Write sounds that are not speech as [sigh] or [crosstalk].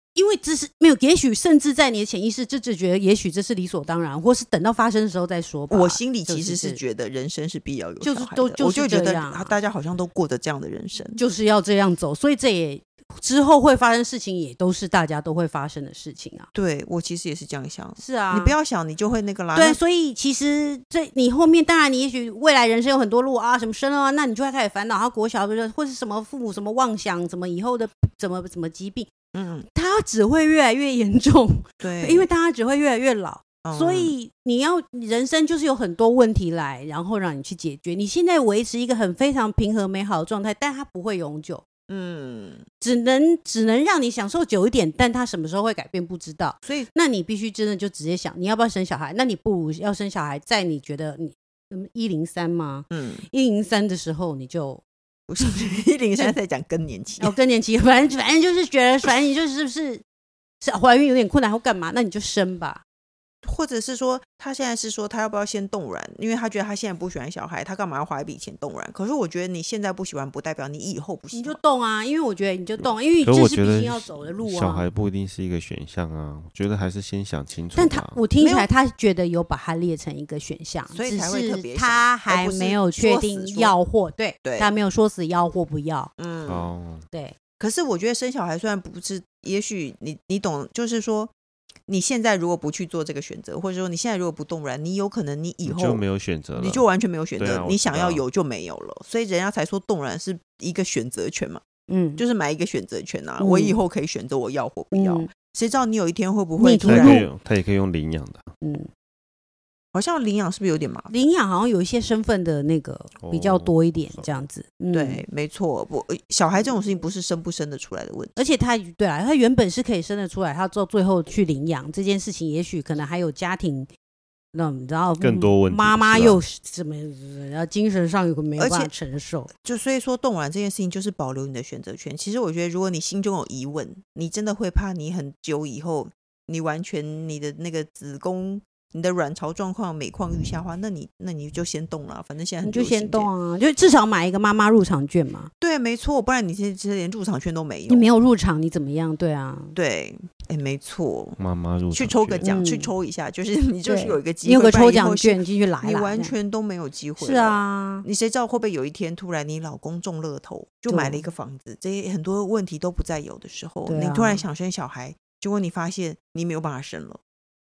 因为只是没有，也许甚至在你的潜意识就只觉得，也许这是理所当然，或是等到发生的时候再说吧。我心里其就实是是觉得人生是必要有就是小孩都的就我是就觉这得样啊大家好像都过着这样的人生。就是要这样走，所以这也之后会发生事情，也都是大家都会发生的事情啊。对我其实也是这样想，是啊，你不。要想，你就会那个啦。对，啊那所以其实这你后面当然，你也许未来人生有很多路啊，什么生啊，那你就会开始烦恼。他国小就是或是什么父母什么妄想，什么以后的怎么怎么疾病，嗯，它只会越来越严重， [laughs] 对，因为大家只会越来越老。嗯所以你要人生就是有很多问题来，然后让你去解决。你现在维持一个很非常平和美好的状态，但它不会永久，嗯，只能只能让你享受久一点，但它什么时候会改变不知道。所以那你必须真的就直接想，你要不要生小孩？那你不如要生小孩，在你觉得你嗯一零三吗？ [laughs] 嗯，一零三的时候你就不是 [laughs] 一零三在讲更年期然，后更年期， [laughs] 反正反正就是觉得，反正你就是不是是怀孕有点困难或干嘛，那你就生吧。或者是说他现在是说他要不要先冻卵，因为他觉得他现在不喜欢小孩，他干嘛要花一笔钱冻卵？可是我觉得你现在不喜欢，不代表你以后不喜你欢。就动啊，因为我觉得你就动，因为可是这我是觉必得经要走的路小啊孩。不一定是一个选项啊，我觉得还是先想清楚吧。但他我听没起有来，他觉得有把它列成一个选项，所以只才会特别是想他而还不是没有确说死定说要或对，对他没有说死要或不要，嗯，哦，对，可是我觉得生小孩虽然不是，也许你你懂，就是说你现在如果不去做这个选择，或者说你现在如果不动卵，你有可能你以你后就没有选择了，你就完全没有选对择，啊我你知想要道有就没有了，所以人家才说动卵是一个选择权嘛，嗯，就是买一个选择权啊，嗯我以后可以选择我要或不要，嗯谁知道你有一天会不逆会突他也天然路可以用，他也可以用领养的，嗯，好像领养是不是有点麻烦？领养好像有一些身份的那个比较哦多一点是，这样子，嗯、对，没错，不，呃小孩这种事情不是生不生得出来的问题，而且他对啊，他原本是可以生得出来，他到最后去领养这件事情，也许可能还有家庭，那你知道更多问题嗯妈妈是啊又是怎么，然后精神上有个没有而办法且承受，就所以说动卵这件事情就是保留你的选择权。其实我觉得，如果你心中有疑问，你真的会怕你很久以后，你完全你的那个子宫、你的卵巢状况每况愈下的话，那你那你就先动了，反正现在你很就流行先这样动啊，就至少买一个妈妈入场券嘛，对，没错，不然你现在其实连入场券都没有。你没有入场你怎么样？对啊，对，哎，没错，妈妈入去场抽个券奖，去嗯抽一下，就是 [laughs] 你就是对有一个机会，你有个不然抽以后奖是券，你进去来啦，你完这样全都没有机会。是，啊，你谁知道会不会有一天突然你老公中乐透，就买了一对个房子，这些很多问题都不再有的时候，对你突然啊想生小孩，结果你发现你没有办法生了，